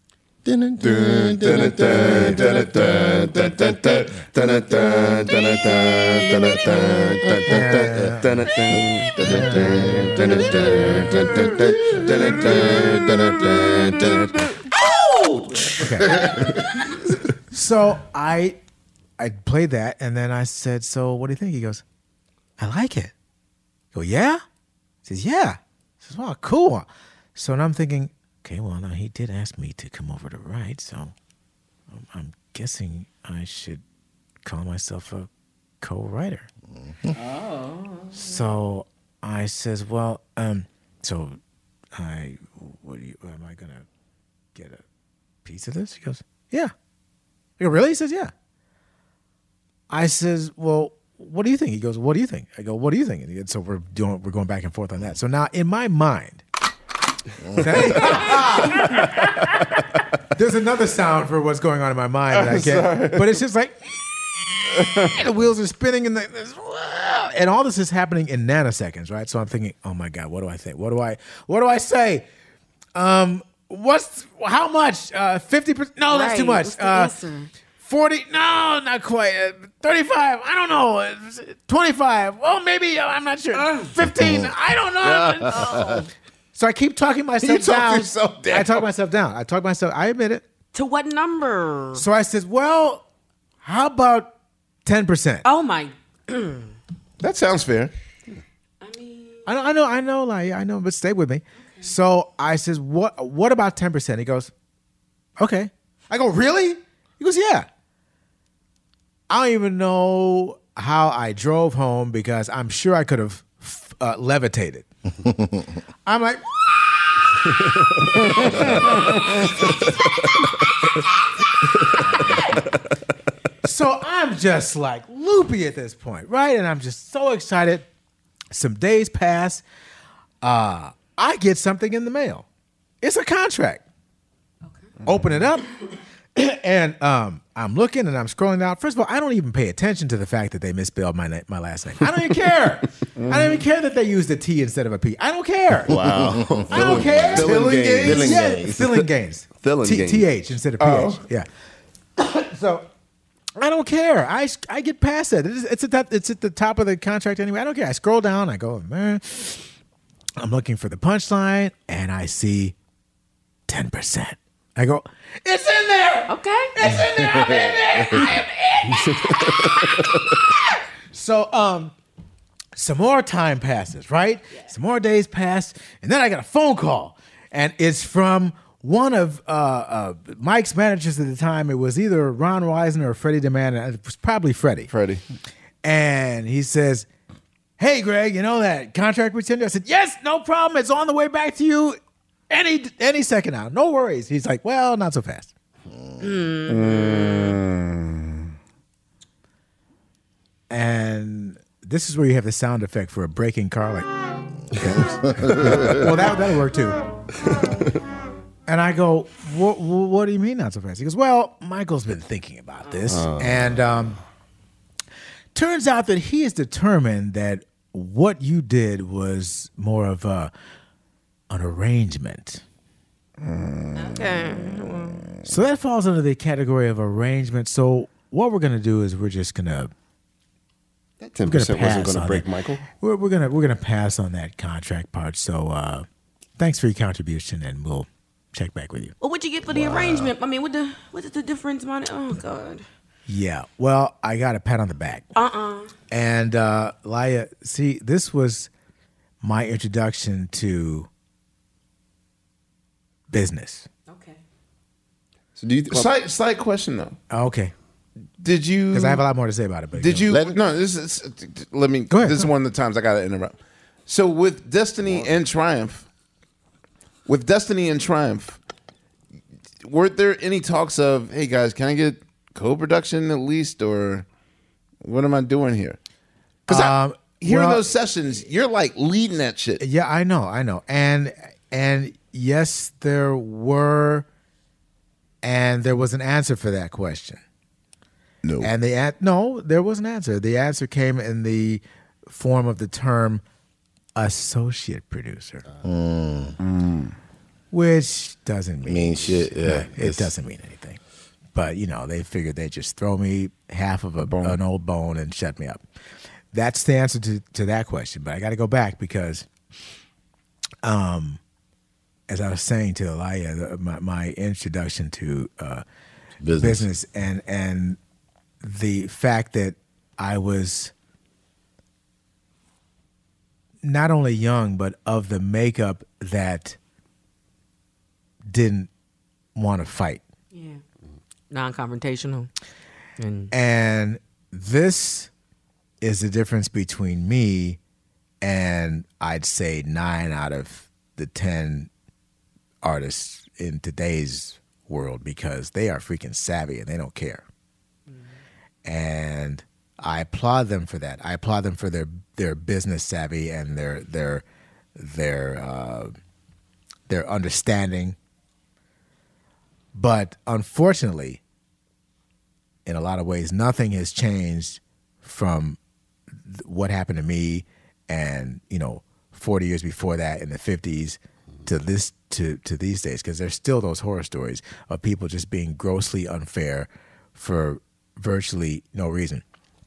So I I played that and then I said, So what do you think? He goes, I like it. I go, yeah? He says, Yeah. He says, Wow, cool. So now I'm thinking, okay, well now he did ask me to come over to write, so I'm, I'm guessing I should call myself a co-writer. Oh. So I says, well, um, so I, what do you, am I gonna get a piece of this? He goes, yeah. I go, really? He says, yeah. I says, well, what do you think? He goes, what do you think? I go, what do you think? And so we're doing, we're going back and forth on that. So now in my mind, there's another sound for what's going on in my mind that I can't, but it's just like, the wheels are spinning and the, and all this is happening in nanoseconds, right? So I'm thinking, oh my god, what do I think? What do I what do I say? Um, what's how much? Uh, fifty percent? No, that's too much. What's the Uh. Forty? No, not quite. Uh, Thirty-five? I don't know. Uh, Twenty-five? Well, maybe uh, I'm not sure. Fifteen? I don't know. Oh. So I keep talking myself You talk down. yourself down. I talk myself down. I talk myself. I admit it. To what number? So I said, well, how about ten percent? Oh my. That sounds fair. I know, I know, I know, like I know, but stay with me. So I says, what what about 10%? He goes, Okay. I go, really? He goes, Yeah. I don't even know how I drove home because I'm sure I could have uh, levitated. I'm like, so I'm just like loopy at this point, right? And I'm just so excited. Some days pass. Uh, I get something in the mail. It's a contract. Okay. Open it up, and um, I'm looking and I'm scrolling down. First of all, I don't even pay attention to the fact that they misspelled my na- my last name. I don't even care. I don't even care that they used a T instead of a P. I don't care. Wow. I don't care. Filling gains. Filling yeah, gains. filling gains. Filling T- gains. TH instead of PH. Oh. Yeah. so I don't care. I I get past that. It's, it's at that. It's at the top of the contract anyway. I don't care. I scroll down. I go, man. I'm looking for the punchline, and I see ten percent. I go, it's in there. Okay. It's in there. I'm in there. I am in. so um, some more time passes, right? Some more days pass, and then I got a phone call, and it's from one of uh, uh, Mike's managers at the time. It was either Ron Weisner or Freddie DeMann. and It was probably Freddie. Freddie. And he says, "Hey, Greg, you know that contract we sent you?" I said, "Yes, no problem. It's on the way back to you any any second now. No worries." He's like, "Well, not so fast." And this is where you have the sound effect for a breaking car, like. well, that that'll work too. And I go, what, what do you mean not so fast? He goes, well, Michael's been thinking about this. Oh. And um, turns out that he is determined that what you did was more of a, an arrangement. Okay. So that falls under the category of arrangement. So what we're gonna do is we're just gonna That we're 10% wasn't going to break that. Michael. We're, we're gonna we're gonna pass on that contract part. So uh, thanks for your contribution, and we'll check back with you. Well, what'd you get for the arrangement? I mean, what the what is the difference, money? Oh God. Yeah. Well, I got a pat on the back. Uh uh And uh Laiya, see, this was my introduction to business. Okay. So do you slight slight question though? Okay. Did you? Because I have a lot more to say about it. But Did you? Let, no, this is. Let me. Go ahead, This is one of the times I got to interrupt. So with Destiny and Triumph, with Destiny and Triumph, were there any talks of, hey guys, can I get co-production at least, or what am I doing here? Because um, hearing Well- those sessions, you're like leading that shit. Yeah, I know, I know. And and yes, there were and there was an answer for that question. No. And the an- no, there was an answer. The answer came in the form of the term associate producer. Which doesn't mean, Mean shit, yeah. it doesn't mean anything. But you know, they figured they'd just throw me half of a, an old bone and shut me up. That's the answer to, to that question. But I got to go back because, um, as I was saying to Elia, my, my introduction to uh, Business. business and and the fact that I was not only young but of the makeup that didn't want to fight. Yeah. Non-confrontational. And And this is the difference between me and I'd say nine out of the 10 artists in today's world because they are freaking savvy and they don't care. And I applaud them for that. I applaud them for their their business savvy and their their their uh, their understanding. But unfortunately, in a lot of ways, nothing has changed from what happened to me and you know 40 years before that in the 50s to this to to these days. Because there's still those horror stories of people just being grossly unfair for virtually no reason.